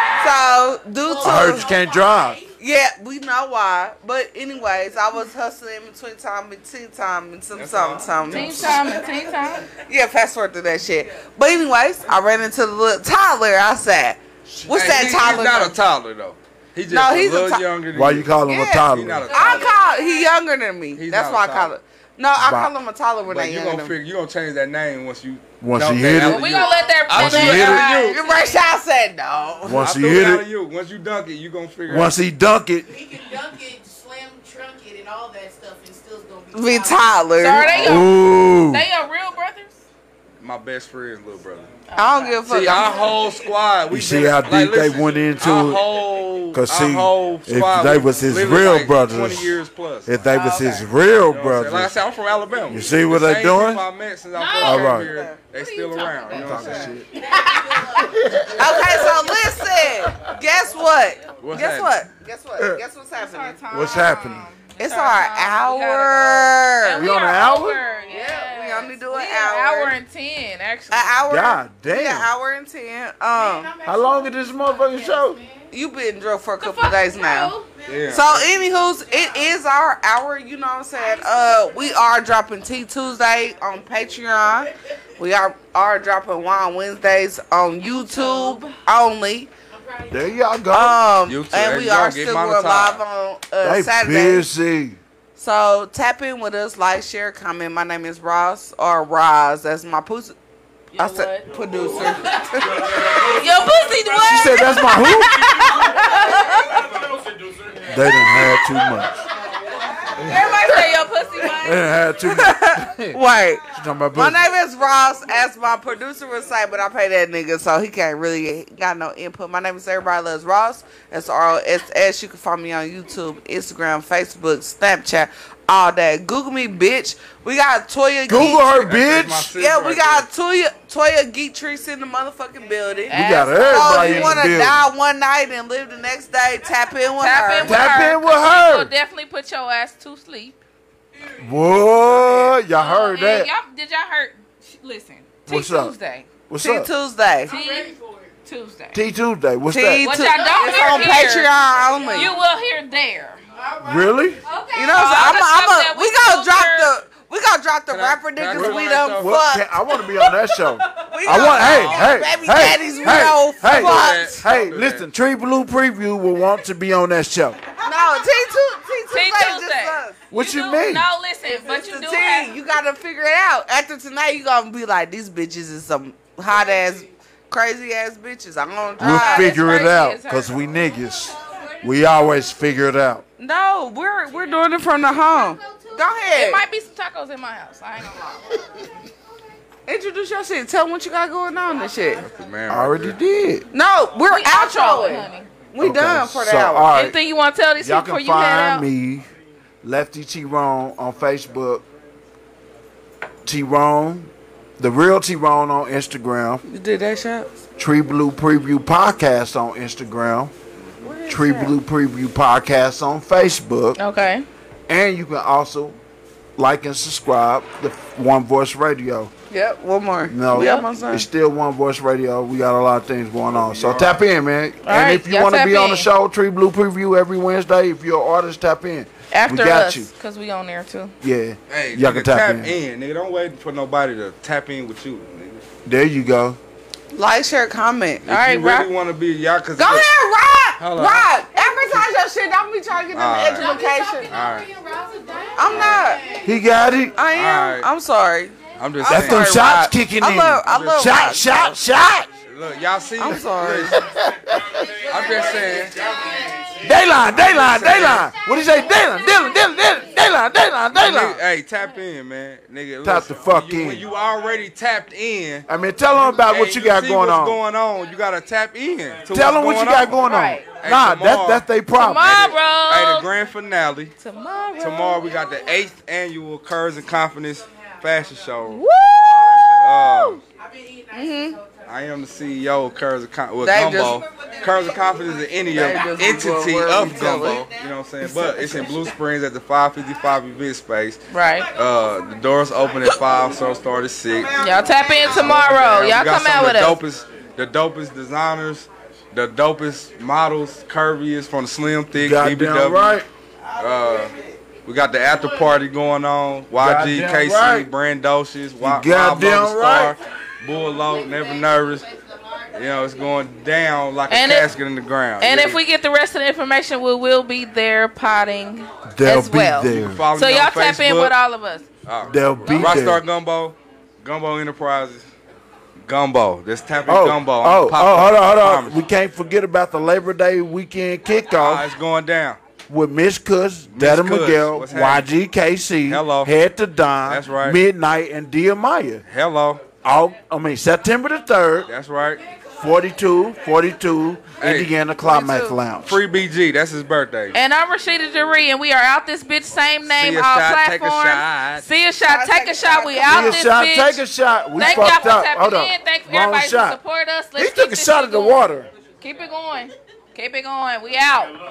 So due to I heard you can't drive. yeah, we know why. But anyways, I was hustling in between time and teen time and some something something. Team time and team time. Yeah, fast forward through that shit. But anyways, I ran into the little toddler outside. What's Hey, that he- toddler? He's not name? a toddler though. He just No, he's a little a to- younger than Why you call him Yeah. a He not toddler? a I call he younger than me. That's not why I a call toddler. it. No, I But- call him a toddler when But they you younger gonna than me. figure you gonna change that name once you Once know he that hit it. alley-oop. We gonna let that. I let see that it. ride. Alley-oop. Rashad said no. I Once he threw it hit out it, of you. Once you dunk it, you gonna figure. it once out. he dunk it, He can dunk it, slam trunk it, and all that stuff, and still gonna be. Be toddler. So are they your, ooh. they your real brothers? my best friend, little brother. I don't give a fuck. See, our whole squad. We You see how been- deep they listen, went into our it? Whole, 'Cause our see, whole if squad they was was his literally real like brothers, twenty years plus. If they Oh, was okay. his real You know what I'm saying? Like I brothers, said, I'm from Alabama. You see what The they same doing? people I met since I first All came right. here, they still around. You know what I'm saying? Okay, so listen. Guess what? What's Guess happening? what? Guess what? Guess what's happening? what's happening? It's our And hour. We on are an hour? over, Yeah, we only do We an an hour. Uh, hour and ten, actually. An hour. God we An damn. hour and ten. Um, How long is this motherfucking show? you been drunk for a couple of days now. Yeah. So, anywho's, it is our hour. You know what I'm saying? Uh, we are dropping Tea Tuesday on Patreon. We are are dropping Wine Wednesdays on YouTube only. There y'all go. Um, YouTube, and we y'all are get still going monetized. live on uh, they Saturday. busy. So tap in with us, like, share, comment. My name is Ross or Roz. That's my pus- I said producer. Your pussy She what? said, "That's my who." they done had too much. Everybody say your pussy what? They done had too much. Wait. She talking about My pussy. name is Ross, as my producer would say, but I pay that nigga, so he can't really he got no input. My name is Everybody Loves Ross. That's R O S S. You can find me on YouTube, Instagram, Facebook, Snapchat, all that. Google me, bitch. We got Toya. Google Geek- her, That's my bitch. sis Yeah, right we got Toya Toya Geek Trees in the motherfucking building. We got Oh, everybody in you the want to building. die one night and live the next day? Tap in with Tap her. in with Tap her. in with You'll her. definitely put your ass to sleep. Whoa, y'all heard And that? Y'all, did y'all heard? sh- Listen, T What's up? Tuesday. What's Tea up? Tuesday. T Tuesday. T Tuesday. What's Tea that? What Tu- y'all don't It's hear on here. Patreon only. You will hear there. Really? Okay. You know, what I'm saying? I'm a, I'm a, we gonna drop the. the we gonna drop the Can I- rapper can I niggas do we one done myself? What? fucked. I want to be on that show. We I gonna want. drop Hey, the hey, baby hey, daddies we done hey, hey, fucked. hey, Listen, Tree Blue Preview will want to be on that show. No, T two T two Tea Tuesday. just us. What you do- mean? No, listen, but It's you the do tea. have. You gotta figure it out. After tonight, you gonna be like, these bitches is some hot ass, crazy ass bitches. I'm gonna We'll drive. figure it crazy out as her. because we niggas. We always figure it out. No, we're we're doing it from the home. Go ahead. It might be some tacos in my house. I ain't gonna lie. Introduce your shit. Tell 'em what you got going on and shit. Man, I already did. No, we're We outro it, outroing. honey. We Okay, done for the so, hour. all right. Anything you want to tell these Y'all people before can you head out? find me, Lefty T Ron on Facebook, T Ron, the real T Ron on Instagram, You did that shot? Tree Blue Preview Podcast on Instagram, Tree Blue Preview Podcast on Facebook, Okay. and you can also like and subscribe to One Voice Radio. Yep, one more. No, we almost done. it's still One Voice Radio. We got a lot of things going on, so tap in, man. and right, if you y'all want to tap be on the in. show, Tree Blue Preview every Wednesday. If you're an artist, tap in. After we got us, you. because we on there too. Yeah. hey, y'all nigga, can tap, in. in. nigga. Don't wait for nobody to tap in with you. Nigga. There you go. Like, share, comment. If All right, you Rock. really want to be y'all, cause Go look, ahead, Rock. Hold on. Rock. Advertise your shit. Don't be trying to get them All right. Don't education. All right, I'm not. He got it. I am. All right. I'm sorry. I'm just I'm That's saying. them sorry, shots Rock. kicking I in. love. I love. shot, Rock. shot, shot. Look, y'all see? I'm sorry. I'm just saying. Dayline, dayline, dayline. What do you say? Dayline, dayline, dayline, dayline, dayline, Nigga, dayline. Hey, tap in, man. Nigga, Tap listen, the fuck when you, in. When you already tapped in. I mean, tell 'em about Hey, what you got see going what's on. going on. You gotta tap in. to Tell them what what's you got going on. Nah, that's that's their problem. Tomorrow. Hey, the grand finale. Tomorrow. Tomorrow we got the eighth annual Curves and Confidence Fashion Show. Woo! Mm-hmm. I am the CEO of Curves and Confidence. They Well, Gumbo. Curves and Confidence is any They just of, be entity going wherever of we tell Gumbo. You know what I'm saying? But it's in Blue Springs at the 555 event space. Right. Uh, the doors open at five, so start at six. Y'all tap in tomorrow. We got Y'all come some out of with us. the Dopest, the dopest designers, the dopest models, curviest from the Slim Thick, Goddamn BBW. right. Uh, we got the after party going on. YG, Goddamn KC, right. Brandocious, Y- goddamn Wild Lotus right. Star, Bull Load, Never Nervous. You know, it's going down like And a if- casket in the ground. And Yeah. if we get the rest of the information, we will be there potting They'll as well. be there. Follow So me on y'all tap in Facebook. with all of us. Uh, They'll be Rockstar there. Gumbo, Gumbo Enterprises, Gumbo. Just tap in Oh, Gumbo. I'm oh, oh, popping up, hold on, hold I on. promise. We can't forget about the Labor Day weekend Ah, kickoff it's going down. with Miss Cuss, Dada Cuss, Miguel, what's happening? YGKC, Hello. Head to Don, That's right. Midnight, and Diamaya. Hello. All, I mean, September the 3rd, That's right. 42, 42, Hey. Indiana Climax Lounge. Free BG. That's his birthday. And I'm Rashida Jaree, and we are out this bitch. Same name, See a all shot, take a platforms. shot. See a shot, take a shot. We out Take a this shot, bitch. take a shot. We Thank y'all fucked for up. tapping Hold in. up. Thank you, Wrong everybody shot. who support us. Let's He keep took a this shot shit of the going. water. Keep it going. Keep it going. We out. I